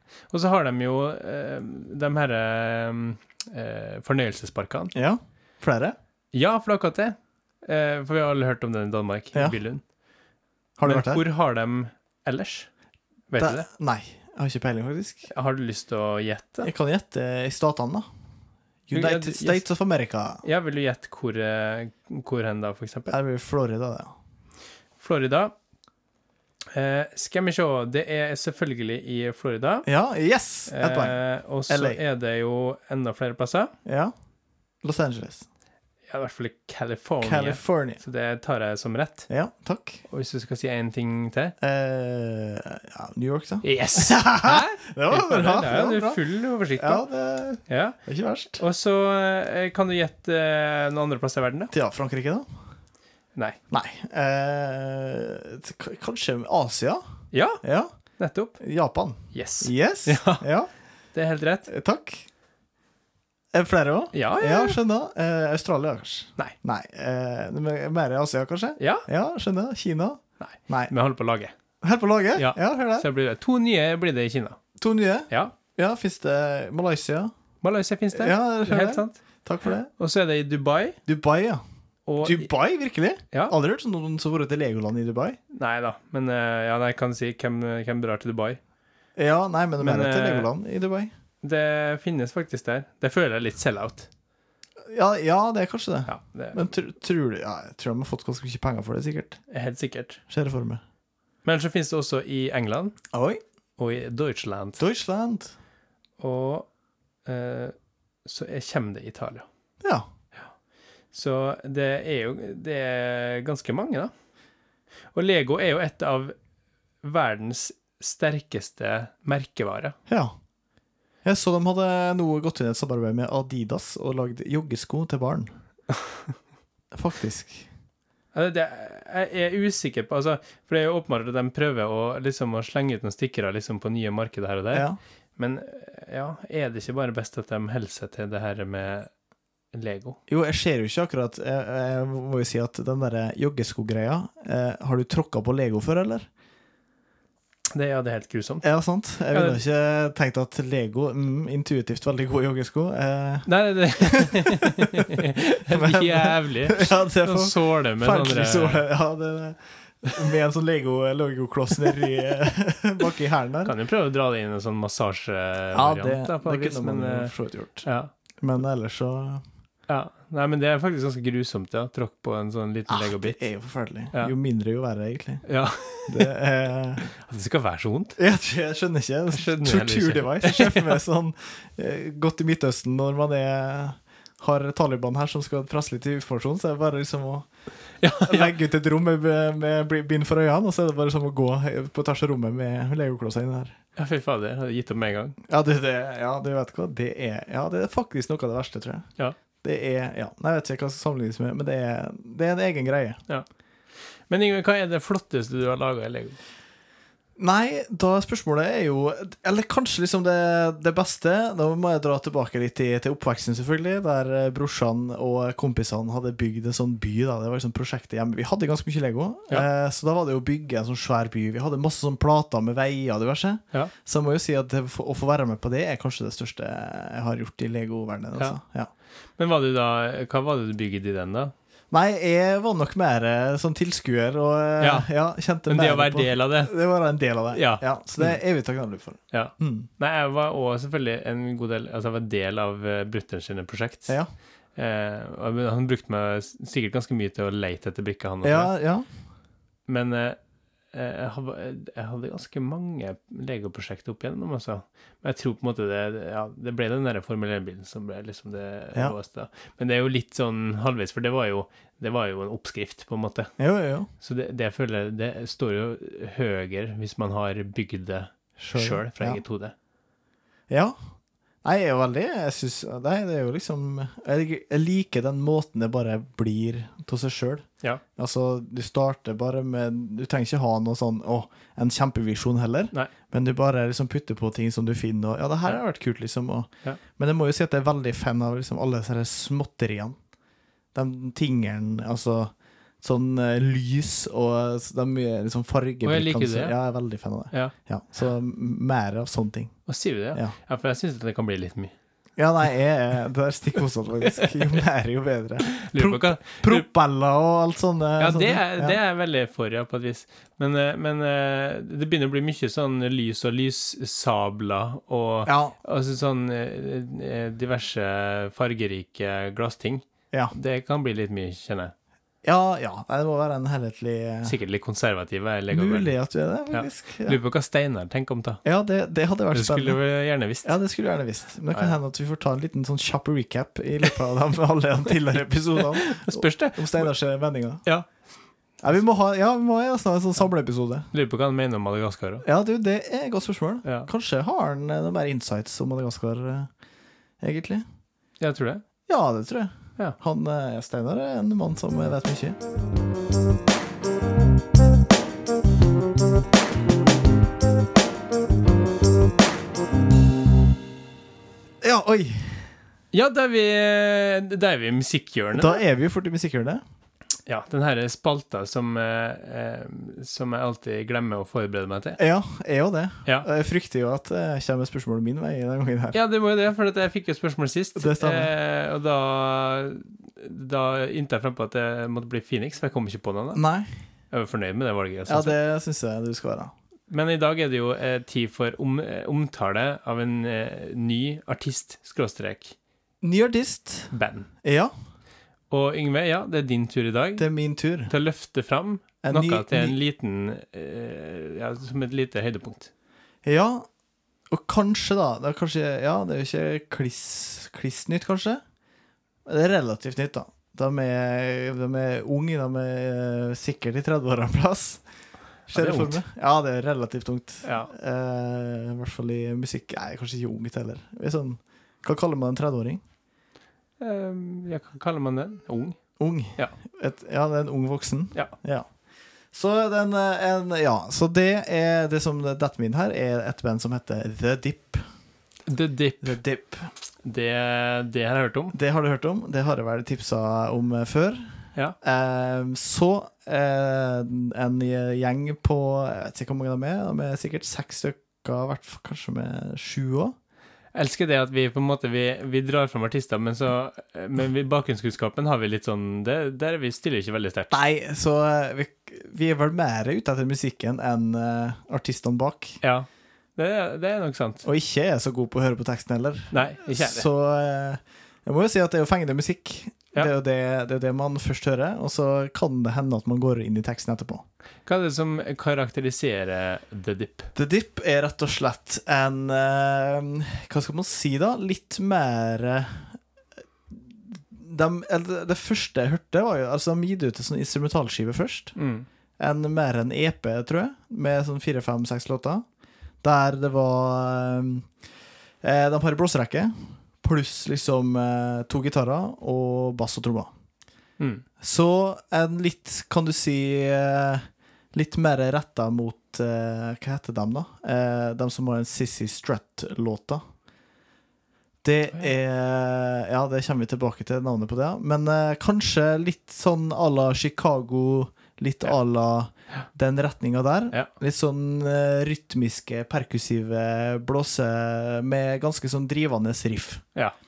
Og så har de jo eh, de her eh, eh, fornøyelsesparkene. Ja. Flere? Ja, for det er akkurat det. Eh, for vi har alle hørt om den i Danmark, Ja. i Billund. Har du Men vært der? Hvor har de ellers? Vet du det? Nei, jeg har ikke peiling, faktisk. Har du lyst til å gjette? Jeg kan gjette eh, i statene, da. United Yes. States of America. Ja, vil du gjette hvor, eh, hvor hen da, for eksempel? Her blir Florida, det. Florida. Eh, skal vi se, det er selvfølgelig i Florida. Ja, yes! Ett poeng. Eh, og så LA. er det jo enda flere plasser. Ja. Los Angeles. Ja, i hvert fall i California. California. Så det tar jeg som rett. Ja, takk. Og hvis du skal si én ting til Eh, ja, New York, da. Yes! Det var bra. Ja, Det du var er bra. full oversikt Ja, på. det Ja. det er ikke verst. Og så eh, kan du gjette eh, noen andre plasser i verden, da? Ja, Frankrike, da? Nei. Nei. Eh, t- k- kanskje Asia? Ja, Ja. nettopp. Japan. Yes. Yes. Ja. Ja, Det er helt rett. eh, takk. Er det flere òg? Ja, ja. Ja, skjønner. Eh, Australia, kanskje? Nei. Nei. Eh, mer- mer i Asia, kanskje? ja. Ja, skjønner. Kina? Nei. Nei. Vi holder på laget. Helt på laget? Ja. Ja, hør der. Så det blir det. To nye blir det i Kina. To nye. Ja. Ja, fins det Malaysia? Malaysia finnes det. Ja, jeg ser helt det. sant. Takk for det. Og så er det i Dubai. Dubai, ja. Og Dubai, virkelig? Ja. Aldri hørt om noen som har vært i Legoland i Dubai. Nei da, men eh, ja, nei, jeg kan si hvem, hvem drar til Dubai. Ja, nei, men de Men, er til eh, Legoland i Dubai. Det finnes faktisk der. Det føler jeg er litt sell-out. Ja, ja, det er kanskje det. Ja, det Men tr tror du Ja, jeg tror de har fått ganske mye penger for det, sikkert. er helt sikkert. Ser det for meg. Men så finnes det også i England Oi. og i Deutschland. Deutschland. Og eh, så er- kommer det Italia. Ja. Så det er jo det er ganske mange, da. Og Lego er jo et av verdens sterkeste merkevarer. ja. Jeg så de hadde nå gått inn i et samarbeid med Adidas og lagd joggesko til barn. Faktisk. Ja, Altså, Det, det, jeg er usikker på altså, For det er jo åpenbart at de prøver å, liksom, å slenge ut noen stikkere liksom, på nye markeder her og der. Ja. Men eh, ja, er det ikke bare best at de holder seg til det her med Lego? Jo, jeg ser jo ikke akkurat Jeg, jeg må jo si at den derre joggeskogreia eh, Har du tråkka på Lego før, eller? Det, ja, det er helt grusomt. Ja, sant. Jeg Ja, ville ikke tenkt at Lego mm, Intuitivt veldig gode joggesko. Eh, Nei, det, det er Men- jævlig. ja, det er Noen for såle med sånn fælt så andre Ja, det med en sånn Lego Lego-kloss nedi eh, baki hælen der. Kan jo prøve å dra det inn i en sånn Ja, det, massasjevariant, da, på det en vis, kunne men man jo eh, for så vidt gjort. ja. Men ellers så Ja, Ja. Nei, men det er faktisk ganske grusomt, ja. Tråkk på en sånn liten Ah, det legobit. er jo forferdelig. Ja. Jo mindre, jo verre, egentlig. Ja, Det er At det skal være så vondt. Ja, Jeg skjønner ikke. Jeg skjønner liksom. heller ikke. Tortur device. Jeg ser for meg sånn eh, godt i Midtøsten når man er har Taliban her som skal presse litt i informasjon, så er det bare liksom å Ja, legge ut et rom med, med bli- bind for øynene, og så er det bare som å gå på tvers av rommet med legoklosser inni her. Ja, fy fader. Jeg hadde gitt opp med en gang. Ja, det, det, ja, du vet hva, det er Ja, det er faktisk noe av det verste, tror jeg. Ja. Det er Ja, nei, jeg vet ikke hva jeg skal sammenlignes med, men det er, det er en egen greie. Men Ingrid, hva er det flotteste du har laga i Lego? Nei, da spørsmålet er jo Eller kanskje liksom det, det beste. Da må jeg dra tilbake litt til, til oppveksten, selvfølgelig. Der eh, brorsan og kompisene hadde bygd en sånn by. da Det var liksom prosjektet hjemme. Vi hadde ganske mye Lego, Ja. eh, så da var det jo å bygge en sånn svær by. Vi hadde masse sånn plater med veier og diverse. Ja. Så jeg må jo si at det, å få være med på det er kanskje det største jeg har gjort i Lego-verdenen. Ja. Altså. Ja. Men var du da, hva var det du bygde i den, da? Nei, jeg var nok mer eh, sånn tilskuer og eh, Ja. ja, kjente Men det å mer være på del av det det var en del av det. Ja. så det er jeg evig takknemlig for. Ja. Mm. Nei, jeg var òg selvfølgelig en god del Altså, jeg var del av eh, brutter'n sine prosjekt. Ja. Eh, og han brukte meg s- sikkert ganske mye til å leite etter brikker, han også. Ja, ja. Men eh, eh, jeg hadde, jeg hadde ganske mange legoprosjekter opp igjennom, altså. Men jeg tror på en måte det Ja, det ble den derre Formel 1-bilen som ble liksom det Ja. råeste. Men det er jo litt sånn halvveis, for det var jo, det var jo en oppskrift, på en måte. Jo, jo, jo. Så det, det jeg føler Det står jo høyere hvis man har bygd det sjøl ja. fra eget hode. Ja. Nei, jeg er jo veldig Jeg syns Nei, det er jo liksom Jeg lik- jeg liker den måten det bare blir av seg sjøl. Ja. Altså, du starter bare med Du trenger ikke ha noe sånn Å, en kjempevisjon heller. Nei. Men du bare liksom putter på ting som du finner, og Ja, det her har vært kult, liksom. Og, Ja. Men jeg må jo si at jeg er veldig fan av liksom alle disse her småtteriene. De tingene, altså Sånn eh, lys og s- de mye liksom fargeblikkene. Å, jeg liker det. så- Ja, jeg er veldig fan av det. Ja. Ja, så m- mer av sånne ting. Hva sier du det? Ja. Ja, for jeg syns det kan bli litt mye. Ja, nei, jeg er Det er stikk motsatt, faktisk. Jo mer, jo bedre. Lurer på hva Propeller og alt sånne. Ja, sånne det ting. er, Ja. det er jeg veldig for, ja, på et vis. Men, eh, men eh, det begynner å bli mye sånn lys og lyssabler og ja, altså sånn eh, eh, diverse fargerike glassting. ja, Det kan bli litt mye, kjenner jeg. ja, ja. Nei, det må være en helhetlig eh, Sikkert litt konservative. jeg legger over. Mulig at du er det, Ja. faktisk. Ja, Lurer på hva Steinar tenker om det. ja det, det hadde vært Det skulle spennende. vi gjerne visst. Ja, det skulle jeg gjerne visst. Men det Ja, kan ja. hende at vi får ta en liten sånn kjapp recap i løpet av dem, alle de tidligere episodene Spørs det. om Steinars meninger. Ja. Ja, vi må ha ja, vi må ha nesten ha en sånn samleepisode. Lurer på hva han mener om Madagaskar òg. Ja, du, det er et godt spørsmål. Ja. Kanskje har han eh, noen mer insights om Madagaskar, eh, egentlig. Jeg tror det. Ja, det tror jeg. Ja. Han eh, Steinar er en mann som vet mye. Ja, oi! Ja, da er vi, eh, da er vi i musikkhjørnet. Da er vi jo fort i musikkhjørnet. Ja, den her spalta som, eh, eh, som jeg alltid glemmer å forberede meg til. Ja, er jo det. Ja. Jeg frykter jo at det kommer spørsmålet min vei denne gangen her. Ja, det må jo det, for at jeg fikk jo spørsmål sist. Det stemmer. Eh, og da, da inntil jeg frempå at jeg måtte bli Phoenix, for jeg kom ikke på noe. da. Nei, Jeg var fornøyd med det valget. ja, jeg synes. det syns jeg du skal være. Men i dag er det jo eh, tid for om, eh, omtale av en eh, ny artist, skråstrek, Ny artist. band. Ja, Og Yngve, ja, det er din tur i dag det er min tur. til å løfte fram En noe ny- til en ny- liten eh, Ja, som et lite høydepunkt. Ja, og kanskje da det er kanskje, Ja, det er jo ikke kliss, kliss nytt, kanskje. Men det er relativt nytt, da. De er, de er unge, de er sikkert i 30-åra en plass. Ja, det er Ser jeg for ungt. meg. Ja, det er relativt ungt. Ja. Eh, I hvert fall i musikk. Nei, kanskje ikke ungt heller. Det er Sånn, hva kaller man en 30-åring? Eh, ja, hva kaller man den? Ung? Ung. Ja. Et, ja, det er en ung voksen. Ja. Så, den, eh, en, ja, så det er det som detter min her, er et band som heter The Dip. The Dip. The Dip. Det, det har jeg hørt om. Det har du hørt om. Det har jeg vel tipsa om eh, før. Ja. Eh, så eh, en gjeng på Jeg vet ikke hvor mange de er. De er sikkert seks stykker, hvert fall kanskje med sju òg. Jeg elsker det at vi på en måte vi, vi drar fram artister, men, så, men vi, bakgrunnskunnskapen har vi litt sånn det, Der vi stiller ikke veldig sterkt. Nei, så eh, vi, vi er vel mer ute etter musikken enn eh, artistene bak. Ja, det, er- det er nok sant. Og ikke er så god på å høre på teksten heller. Nei, ikke jeg. Så eh, Jeg må jo si at det er jo fengende musikk. Ja. Det er jo det, det, er det man først hører, og så kan det hende at man går inn i teksten etterpå. Hva er det som karakteriserer The Dip? The Dip er rett og slett en eh, Hva skal man si, da? Litt mer eh, dem- eller Det første jeg hørte, var jo Altså, de gitt ut en sånn instrumentalskive først. Mm. En mer enn EP, tror jeg, med sånn fire, fem, seks låter. Der det var eh, De har en blåserekke, pluss liksom eh, to gitarer og bass og trommer. Mm. Så en litt, kan du si eh, Litt mer retta mot eh, Hva heter dem, da? Eh, dem som har en Sissy Strutt-låta. Det Å, ja. er Ja, det kommer vi tilbake til navnet på det. ja. Men eh, kanskje litt sånn à la Chicago, litt à la den retninga der. Ja. Litt sånn eh, rytmiske, perkussive blåser med ganske sånn drivende riff. Ja.